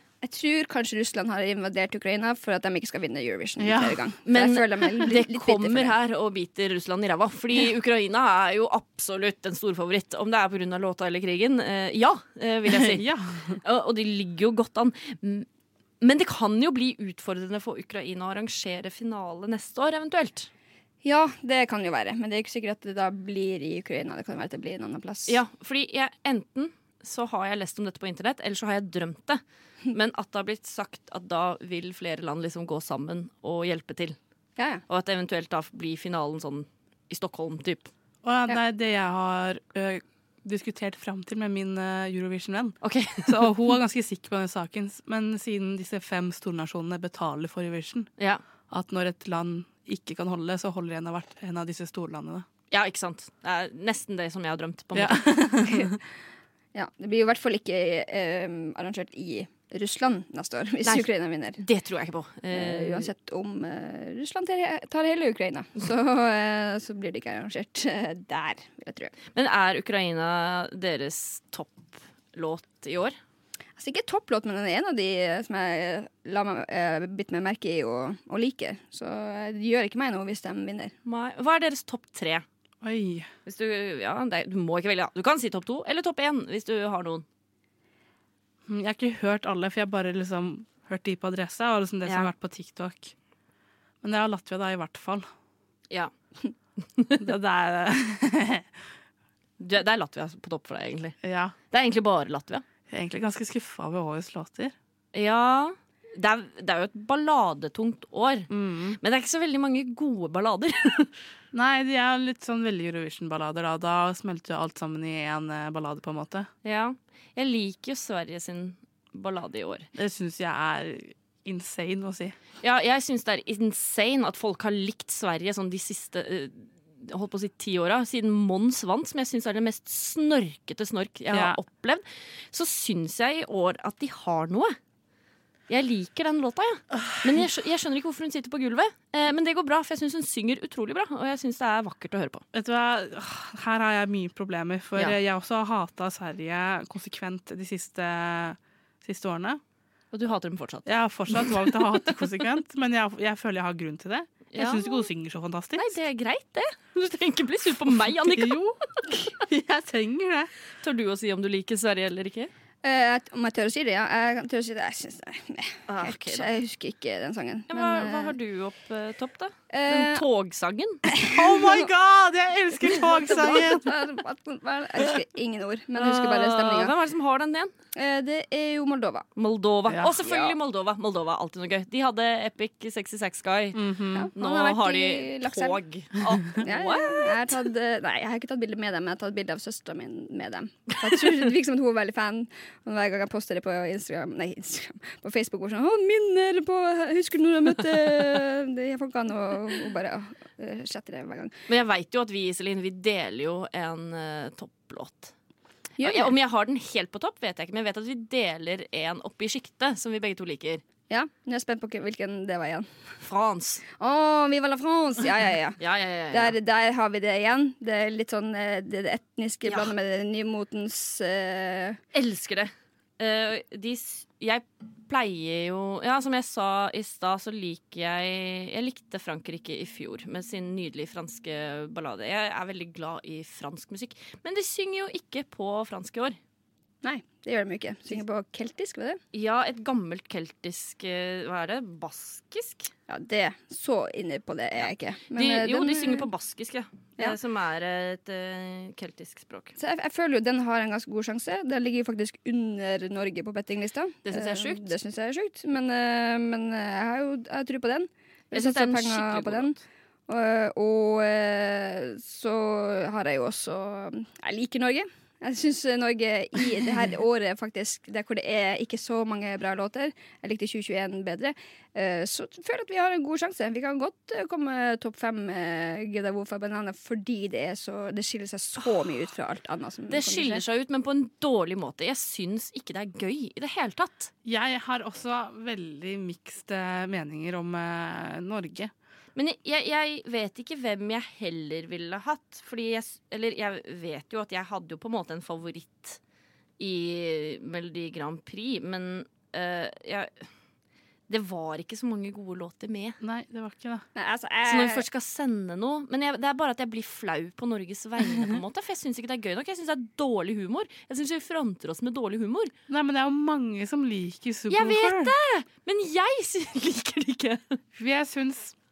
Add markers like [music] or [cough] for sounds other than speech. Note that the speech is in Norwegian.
Jeg tror kanskje Russland har invadert Ukraina for at de ikke skal vinne Eurovision Ja, Men det kommer her og biter Russland i ræva. Fordi Ukraina er jo absolutt en storfavoritt. Om det er pga. låta eller krigen. Eh, ja, eh, vil jeg si. [laughs] Ja. Og de ligger jo godt an. Men det kan jo bli utfordrende for Ukraina å arrangere finale neste år, eventuelt. Ja, det kan jo være, men det er ikke sikkert at det da blir i Ukraina. Det kan være at det blir en annen plass. Ja, fordi jeg, enten så har jeg lest om dette på internett, eller så har jeg drømt det. [laughs] Men at det har blitt sagt at da vil flere land liksom gå sammen og hjelpe til. Ja, ja. Og at eventuelt da blir finalen sånn i Stockholm, typ. Og ja, det er det jeg har ø, diskutert fram til med min Eurovision-venn. Okay. [laughs] Så og Hun var ganske sikker på den saken, men siden disse fem stornasjonene betaler for Eurovision, Ja. at når et land ikke kan holde, så holder en av, hvert, en av disse storlandene. ja, ikke sant. Det er nesten det som jeg har drømt. på en Ja. [laughs] ja. Det blir jo i hvert fall ikke eh, arrangert i Russland neste år, [laughs] hvis Nei. Ukraina vinner. Det tror jeg ikke på. Eh, Eh, uansett om uh, Russland tar, hele Ukraina, [laughs] så, uh, så blir det ikke arrangert der, vil jeg tro. Men er Ukraina deres topplåt i år? Altså ikke topplåt, men den er en av de som jeg la meg, bitt meg merke i og, og liker. Så det gjør ikke meg noe hvis de vinner. Hva er deres topp tre? Oi. Hvis du, ja, det, du må ikke velge. Du kan si topp to eller topp én hvis du har noen. Jeg har ikke hørt alle, for jeg har bare liksom hørt de på adressa, og liksom det som har vært på TikTok. Men det er Latvia da, i hvert fall. Ja. [laughs] Det, det er [laughs] det er Latvia på topp for deg, egentlig. Ja. Det er egentlig bare Latvia. Jeg er egentlig ganske skuffa over årets låter. Ja, det er, det er jo et balladetungt år. Mm. Men det er ikke så veldig mange gode ballader. [laughs] Nei, de er litt sånn veldig Eurovision-ballader. Da Da smelter jo alt sammen i én ballade, på en måte. ja. Jeg liker jo Sverige sin ballade i år. Det syns jeg er insane å si. Ja, jeg syns det er insane at folk har likt Sverige sånn de siste eh, holdt på å si ti åra. Siden Mons vant, som jeg syns er det mest snorkete snork jeg Ja. har opplevd. Så syns jeg i år at de har noe. Jeg liker den låta, ja. Men jeg, skj jeg skjønner ikke hvorfor hun sitter på gulvet. Eh, men det går bra, for jeg syns hun synger utrolig bra. Og jeg syns det er vakkert å høre på. Vet du hva, Her har jeg mye problemer, for Ja. jeg også har hata Sverige konsekvent de siste, siste årene. Og du hater dem fortsatt. Jeg har fortsatt valgt å hate konsekvent, [laughs] men jeg, jeg føler jeg har grunn til det. Jeg syns ikke hun synger så fantastisk. Nei, det er greit, det. Du trenger ikke bli sur på meg, [laughs] Annika. Jo, [laughs] jeg trenger det. Tør du å si om du liker Sverige eller ikke? Eh, om jeg tør å si det, ja. Jeg kan tør å si det. Jeg, synes nei. Ah, okay, jeg husker ikke den sangen. Ja, hva, men, hva eh, har du opp eh, topp, da? eh, Den togsangen? [laughs] Oh my god, jeg elsker [laughs] togsangen! [laughs] Jeg husker ingen ord, men jeg husker bare Ah, stemninga. Hvem er det som har den igjen? Det er jo Moldova. Moldova. Ja. Og selvfølgelig Ja. Moldova. Moldova alltid noe gøy. De hadde Epic 66 Guy. Ja, Nå har de tog. Oh, jeg har tatt, eh, nei, jeg har ikke tatt bilde med dem, men jeg har tatt bilde av søstera mi med dem. Jeg tror Det virker som at hun er veldig fan. Og hver gang jeg poster det på Instagram Nei, Instagram, på Facebook, hvor sånn 'Å, minner på Husker du når jeg møtte de folkene?' Og og bare å, eh, sletter det hver gang. Men jeg veit jo at vi Iselin, vi deler jo en uh, topplåt. Ja, om jeg har den helt på topp, vet jeg ikke, men jeg vet at vi deler en oppi sjiktet, som vi begge to liker. Ja, Jeg er spent på hvilken det var igjen. France. Å, Viva la France! Ja, ja, ja. [laughs] Ja, ja, ja. ja. Der, der har vi det igjen. Det er litt sånn eh, det, det etniske Ja. blandet med det nymotens uh... Elsker det. Uh, de, jeg pleier jo Ja, som jeg sa i stad, så liker jeg Jeg likte Frankrike i fjor med sin nydelige franske ballade. Jeg er veldig glad i fransk musikk. Men de synger jo ikke på fransk i år. Nei, det gjør de ikke. Synger på keltisk, var det? Ja, et gammelt keltisk eh, Hva er det? Baskisk? Ja, det. Så inne på det er jeg ikke. Men, De, eh, jo, den, de synger på baskisk, ja. Ja. Eh, Som er et uh, keltisk språk. Så jeg, jeg føler jo den har en ganske god sjanse. Den ligger faktisk under Norge på bettinglista. Det synes jeg er sjukt. Det synes jeg er sjukt. Men, uh, men jeg har jo jeg tror på den. Jeg syns det er en skikkelig på god den. låt. Og, og uh, så har jeg jo også Jeg liker Norge. Jeg syns Norge i det her året, faktisk, der hvor det er ikke så mange bra låter Jeg likte 2021 bedre. eh, Så føler jeg at vi har en god sjanse. Vi kan godt eh, komme topp fem Gidda Wofa Banana fordi det, er så, det skiller seg så mye ut fra alt annet. Som Det skiller seg ut, men på en dårlig måte. Jeg syns ikke det er gøy i det hele tatt. Jeg har også veldig mikste meninger om eh, Norge. Men jeg- jeg, jeg vet ikke hvem jeg heller ville hatt. Fordi jeg, eller jeg vet jo at jeg hadde jo på en måte en favoritt i Melodi Grand Prix, men uh, jeg, det var ikke så mange gode låter med. Nei, det var ikke det. Nei, altså, Så når vi først skal sende noe Men jeg, det er bare at jeg blir flau på Norges vegne. på en måte For jeg syns ikke det er gøy nok. Jeg syns det er dårlig humor. Jeg syns vi fronter oss med dårlig humor. Nei, men det er jo mange som liker Jeg vet det! Men jeg [laughs] liker det ikke. For jeg syns